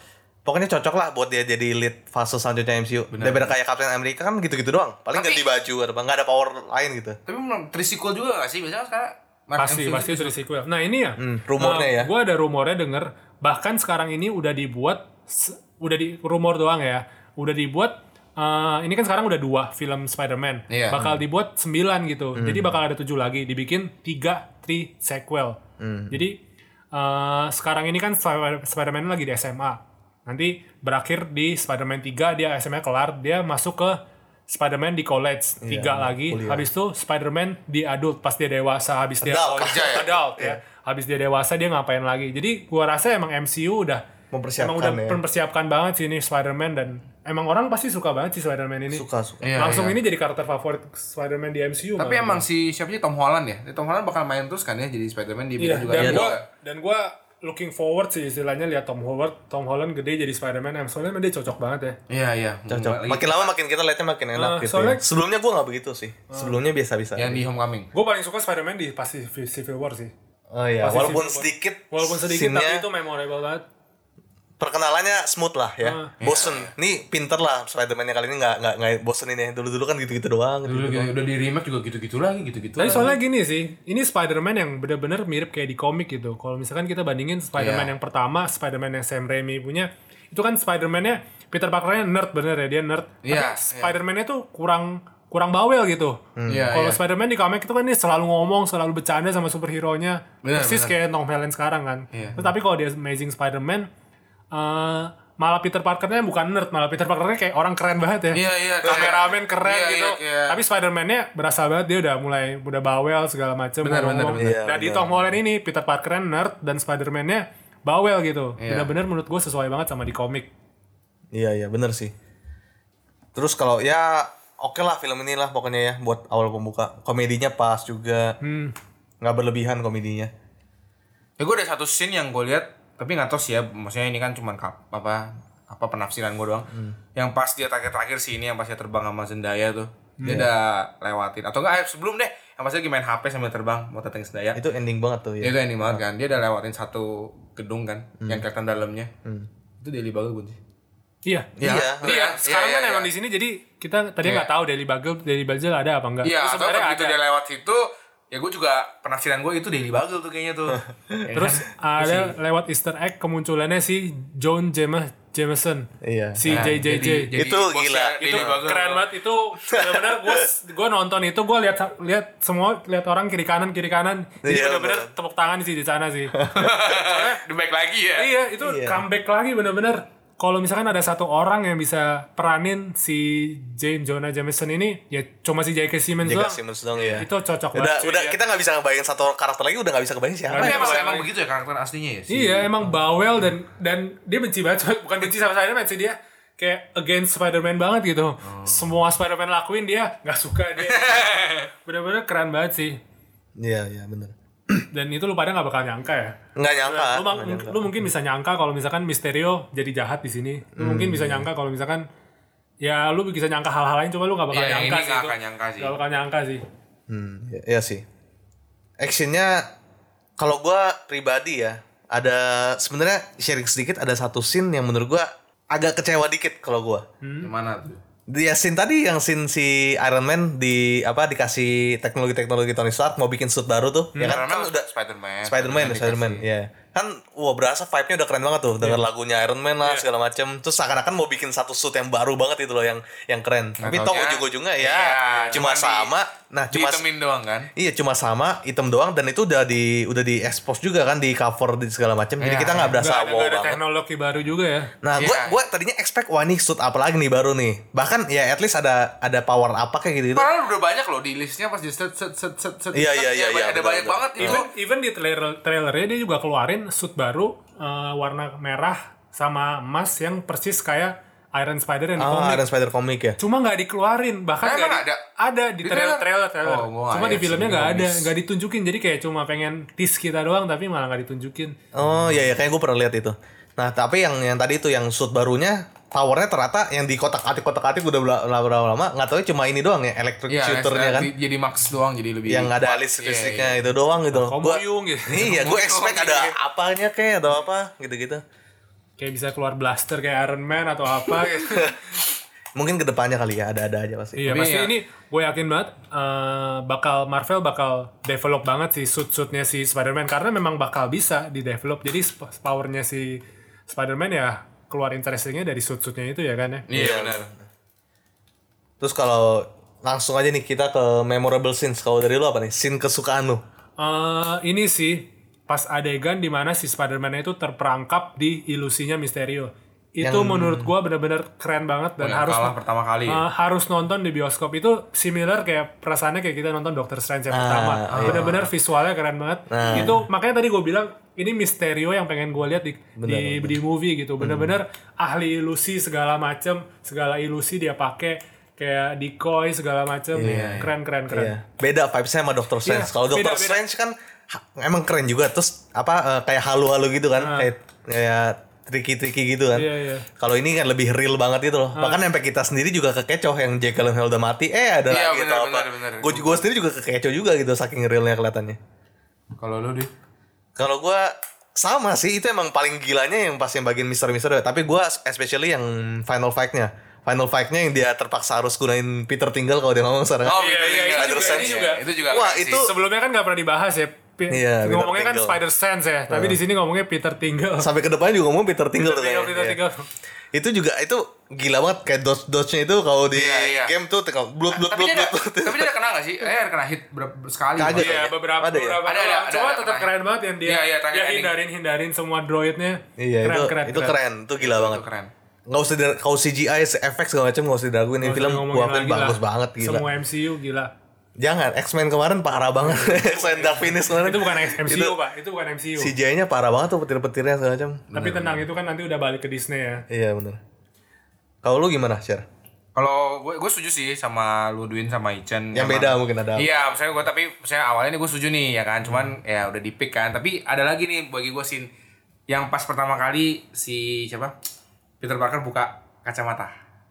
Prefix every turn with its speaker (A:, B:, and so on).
A: pokoknya cocok lah buat dia jadi lead fase selanjutnya MCU. Daripada kayak Captain America kan gitu-gitu doang. Paling
B: Tapi-
A: ganti baju ada apa? Nggak ada power lain gitu.
B: Tapi memang trisikul juga gak sih? Biasanya kan sekarang Marvel
C: pasti
B: MCU
C: pasti itu di sequel. Nah ini ya
A: rumornya ya.
C: Gue ada rumornya denger bahkan sekarang ini udah dibuat se- udah di rumor doang ya udah dibuat eh, ini kan sekarang udah dua film Spider-Man
B: Iya.
A: Hmm.
C: bakal dibuat sembilan gitu jadi bakal ada tujuh lagi dibikin tiga three sequel
A: Hmm.
C: jadi eh, sekarang ini kan Spider- Spider-Man lagi di SMA nanti berakhir di Spider-Man 3 dia SMA kelar dia masuk ke Spider-Man di college
A: Iya,
C: tiga lagi habis itu Spider-Man di adult pas dia dewasa habis dia
A: Adult,
C: college-
B: kerja ya?
C: adult ya. Habis dia dewasa dia ngapain lagi. Jadi gua rasa emang MCU udah
A: Mempersiapkan
C: emang udah
A: ya.
C: mempersiapkan banget sih ini Spider-Man dan emang orang pasti suka banget sih Spider-Man ini.
A: Suka suka.
B: Iya,
C: Langsung
B: iya.
C: ini jadi karakter favorit Spider-Man di MCU.
B: Tapi
C: malah.
B: emang si siapa sih Tom Holland ya? Tom Holland bakal main terus kan ya jadi Spider-Man di beda
C: iya,
B: juga.
C: dan
B: Iya,
C: gua dan gua looking forward sih istilahnya lihat Tom Holland, Tom Holland gede jadi Spider-Man. Em, Soalnya emang dia cocok banget ya.
B: Iya iya.
A: Cocok.
B: Lagi-
A: Makin lama makin kita lihatnya makin enak
C: Ah,
A: gitu. ya.
C: soalnya- Ya.
A: Sebelumnya gua nggak begitu sih. Sebelumnya biasa-biasa.
B: Yang di Homecoming.
C: Gue paling suka Spider-Man di pasti Civil War sih.
A: Oh iya,
C: Pasti
A: walaupun
C: sih,
A: sedikit
C: Walaupun sedikit
A: scene-nya-
C: tapi itu memorable banget.
A: perkenalannya smooth lah ya.
C: Eh.
A: bosen. Nih pinter lah Spider-Man-nya kali ini nggak nggak nggak bosenin ya. Dulu-dulu kan gitu-gitu doang.
B: Udah, gitu, udah di remake juga gitu-gitu lagi, gitu-gitu.
C: Tapi
B: lagi.
C: Nah, soalnya gini sih, ini Spider-Man yang bener-bener mirip kayak di komik gitu. Kalau misalkan kita bandingin
B: Iya.
C: Spider-Man yang pertama, Spider-Man yang Sam Raimi punya, itu kan Spider-Man-nya Peter Parker-nya nerd bener ya, dia nerd. Tapi
B: Iya, iya.
C: Spider-Man-nya tuh kurang kurang bawel gitu.
B: Iya,
C: Kalau
B: iya.
C: Spider-Man di komik itu kan dia selalu ngomong, selalu bercanda sama superhero-nya.
B: Bener, Iya.
C: Persis kayak Tom Holland sekarang kan. Tetapi kalau di Amazing Spider-Man eh, malah Peter Parker-nya bukan nerd, malah Peter Parker-nya kayak orang keren banget ya
B: Iya, iya. kayak-
C: kameramen keren
B: Iya,
C: gitu.
B: iya, iya.
C: Tapi Spider-Man-nya berasa banget dia udah mulai udah bawel segala macam.
B: Benar, benar, benar.
A: Iya,
C: Dan di Tom Holland ini Peter Parker nerd dan Spider-Man-nya bawel gitu.
B: Iya.
C: Benar-benar menurut gue sesuai banget sama di komik.
A: Iya iya bener sih. Terus kalau ya oke lah film ini lah pokoknya ya buat awal pembuka. Komedinya pas juga.
C: Hmm.
A: Nggak berlebihan komedinya.
B: Ya gue ada satu scene yang gue lihat tapi nggak tahu sih ya maksudnya ini kan cuman kap, apa apa penafsiran gue doang.
C: Hmm.
B: Yang pas dia terakhir-terakhir sih ini yang pas dia terbang sama Zendaya tuh. Dia
C: Iya.
B: udah lewatin atau enggak eh, sebelum deh yang pas dia lagi main HP sambil terbang mau datang Zendaya.
C: Iya.
A: Itu ending banget tuh ya.
B: Dia tuh ini
C: Ah.
B: banget kan. Dia udah lewatin satu gedung kan
C: Hmm.
B: yang kelihatan dalamnya. Itu Daily Bugle sih.
C: Iya.
A: Iya.
B: Iya,
C: Sekarang
B: iya,
C: kan
B: iya,
C: emang di sini jadi kita tadi nggak tahu Daily Bugle Daily Bugle ada apa enggak.
B: Iya,
C: Terus
B: atau
C: sebenarnya
B: begitu
C: ada.
B: dia lewat situ ya gue juga penafsiran gue itu Daily Bugle tuh kayaknya tuh. Ya
C: Terus
B: kan?
C: ada lewat Easter egg kemunculannya si John James Jameson.
A: Iya.
C: Si
B: Nah,
C: JJJ.
B: jadi- jadi
A: Itu
B: bosnya
A: gila.
B: Daily
C: itu
B: Bugle.
C: keren banget itu benar-benar gue gue nonton itu gue lihat lihat semua lihat orang kiri kanan kiri kanan jadi
A: Iya,
C: benar-benar
A: bener.
C: tepuk tangan sih di sana sih
B: Di back lagi ya.
C: iya itu
A: Iya.
C: comeback lagi benar-benar kalau misalkan ada satu orang yang bisa peranin si Jane Jonah Jameson ini ya cuma si J.K. Simmons
A: Jaga
C: doang
A: Simmons dong ya.
C: itu cocok
A: udah
C: banget sih. ya.
A: udah kita nggak bisa ngebayangin satu karakter lagi udah nggak bisa kebayang siapa.
B: Tapi
A: ya.
B: emang, emang begitu ya karakter aslinya ya si-
C: iya
A: Hmm.
C: emang bawel dan dan dia benci banget Cuma bukan benci sama Spider-Man sih dia kayak against Spider-Man banget
A: Oh.
C: gitu semua Spider-Man lakuin dia nggak suka dia bener-bener keren banget sih
A: Iya iya bener.
C: dan itu lu pada nggak bakal nyangka ya
A: Nggak nyangka.
B: Ah,
C: lu, mang- lu mungkin bisa nyangka kalau misalkan Misterio jadi jahat di sini lu
B: Hmm.
C: mungkin bisa nyangka kalau misalkan ya lu bisa nyangka hal-hal lain cuma lu nggak bakal
B: Iya, yang
C: nyangka
B: ini
C: sih
B: nggak
C: itu.
B: akan nyangka sih.
C: Nggak bakal nyangka sih
A: Hmm, ya, iya sih. Actionnya kalau gua pribadi ya ada sebenarnya sharing sedikit ada satu scene yang menurut gua agak kecewa dikit kalau gua.
B: Gimana tuh?
A: Dia scene tadi yang scene si Iron Man di apa dikasih teknologi-teknologi Tony Stark mau bikin suit baru tuh,
C: Hmm.
A: ya kan?
B: Karena
A: Kan udah
B: Spider-Man. gitu
A: Spider-Man,
B: Spider-Man
A: Spider-Man, ya. Kan wah berasa vibe-nya udah keren banget tuh dengan lagunya Iron Man lah segala macem Terus seakan-akan mau bikin satu suit yang baru banget itu loh yang yang keren. Tapi toh
B: taunya-
A: ujung-ujungnya ya,
B: Iya,
A: cuma
B: cuman di-
A: sama. Nah, cuma
B: Ditemin doang kan?
A: Iya cuma sama item doang dan itu udah di udah di expose juga kan di cover di segala macam. Jadi kita nggak berasa
C: nggak ada,
A: wow
C: nggak ada
A: banget.
C: teknologi baru juga ya
A: Nah, gue gua tadinya expect wah ini suit apa lagi nih baru nih. Bahkan ya at least ada ada power apa kayak gitu.
B: Padahal udah banyak loh di listnya pas di set set set set set.
A: Iya,
B: set,
A: iya, iya, iya, benar,
B: Ada banyak
A: benar.
B: banget itu.
C: even even di trailer trailernya dia juga keluarin suit baru eh, warna merah sama emas yang persis kayak Iron Spider yang di
A: Ah,
C: komik
A: Iron Spider komik ya.
C: cuma nggak dikeluarin
B: Nah,
C: bahkan nggak
B: emang
C: di-
B: ada?
C: ada di
B: Di
C: trailer trailer
B: trailer?
C: trailer
B: Oh, gua nggak
C: cuma di
B: lihat
C: filmnya
B: sih,
C: nggak
B: gua
C: ada
B: miss.
C: nggak ditunjukin jadi kayak cuma pengen tis kita doang tapi malah nggak ditunjukin
A: Oh iya ya kayak gue pernah lihat itu. Nah tapi yang yang tadi itu yang suit barunya powernya ternyata yang di kotak atik kotak atik udah bela- lama lama lama nggak tahu cuma ini doang ya electric
B: Iya,
A: shooternya kan
B: di- jadi max doang jadi lebih.
A: yang ada alis
B: Iya,
A: listriknya
B: iya.
A: itu doang gitu loh. Gua-
C: Komoyung gitu.
A: Iya, gue expect ada apanya kayak atau apa gitu-gitu.
C: kayak bisa keluar blaster kayak Iron Man atau apa gitu.
B: Iya.
A: Mungkin kedepannya kali ya ada-ada aja pasti.
C: iya
B: Tapi
C: pasti
B: ya-
C: ini gue yakin banget eh, bakal Marvel bakal develop banget si suit-suitnya si Spider-Man karena memang bakal bisa di develop jadi sp- powernya si Spider-Man ya keluar interestingnya dari suit-suitnya itu ya kan ya
B: Iya benar.
A: Terus kalau langsung aja nih kita ke memorable scenes. Kalau dari lu apa nih? Scene kesukaan lu.
C: eh ini sih pas adegan dimana si Spider-Man itu terperangkap di ilusinya Misterio. Itu menurut gua benar-benar keren banget dan
B: Yang
C: harus
B: kalah ya? pertama kali.
C: eh, harus nonton di bioskop itu similar kayak perasaannya kayak kita nonton Doctor Strange yang pertama. Benar-benar visualnya keren banget. Itu makanya tadi gue bilang ini Misterio yang pengen gue lihat di di, di movie gitu. Benar-benar ahli ilusi segala macem, segala ilusi dia pakai kayak decoy segala macem. keren keren keren.
A: Iya. Beda vibes-nya sama Doctor Strange.
C: Iya,
A: kalau Doctor
C: beda-beda.
A: Strange kan ha- emang keren juga. Terus apa eh, kayak halu-halu gitu kan? Kayak kayak triki-triki gitu kan.
C: Ah. Iya, Ah. iya.
A: Kalau ini kan lebih real banget gitu loh. Bahkan sampai kita sendiri juga kekecoh yang Jack Gyllenhaal udah mati, eh ada
B: Iya,
A: lagi
B: benar,
A: atau apa.
B: benar, benar.
A: Gue sendiri juga kekecoh juga gitu saking realnya kelihatannya.
B: Kalau lu deh.
A: Kalau gua sama sih itu emang paling gilanya yang pas yang bagian misteri-misteri tapi gua especially yang final fight-nya final fight-nya yang dia terpaksa harus gunain Peter tinggal kalau dia ngomong sekarang
B: Oh,
C: Iya,
B: itu juga,
C: iya, itu
B: itu
A: juga,
B: juga,
A: ini
C: juga.
B: Itu juga
A: Wah,
B: keren sih.
A: itu-
C: Sebelumnya kan nggak pernah dibahas ya. Pi-
A: Iya, Peter
C: ngomongnya kan
A: Tingle.
C: Spider Sense ya, tapi di sini ngomongnya Peter Tingle.
A: sampai ke depannya juga ngomong Peter tinggal
C: Peter Tingle, Peter Tingle.
A: Iya. itu juga itu gila banget kayak dodge dodge-nya itu kalau di
B: Iya, iya.
A: game tuh tinggal blut blut
B: tapi
A: blut
B: dia ada,
A: blut
B: tapi dia ada kena gak sih? Eh, ada kena hit berapa sekali.
A: Kagak.
B: Iya.
C: Iya, beberapa
A: Ada ya?
C: beberapa.
B: Ada, ada,
C: doang.
B: ada,
C: Cuma
B: ada,
C: tetap
B: ada.
C: keren banget yang dia.
B: Iya, iya, tanya
C: dia
B: ending.
C: hindarin hindarin semua droidnya.
A: Iya
C: Keren,
A: itu
C: keren,
A: itu keren, itu gila banget.
B: Itu keren.
A: Nggak usah di- kalau CGI, efek segala macam nggak usah diraguin ini
C: Nggak usah
A: film
C: ngomongin
A: gua akuin
C: lagi lah.
A: bagus banget gila.
C: Semua MCU gila.
A: Jangan X-Men kemarin parah banget. X-Men Dark Phoenix kemarin.
C: Itu bukan MCU,
A: Itu
C: Pak. Itu bukan MCU.
A: CGI-nya parah banget tuh petir-petirnya segala macam.
C: Tapi tenang, itu kan nanti udah balik ke Disney ya.
A: Iya benar. Kalau lu gimana, Sher?
B: Kalau gue gue setuju sih sama Ludwin sama Ichen.
A: Yang
B: Emang-
A: beda mungkin ada. Hmm.
B: Iya, misalnya gue tapi misalnya awalnya ini gue setuju nih ya kan, cuman ya udah di pick kan. Tapi ada lagi nih bagi gue sin yang pas pertama kali si siapa Peter Parker buka kacamata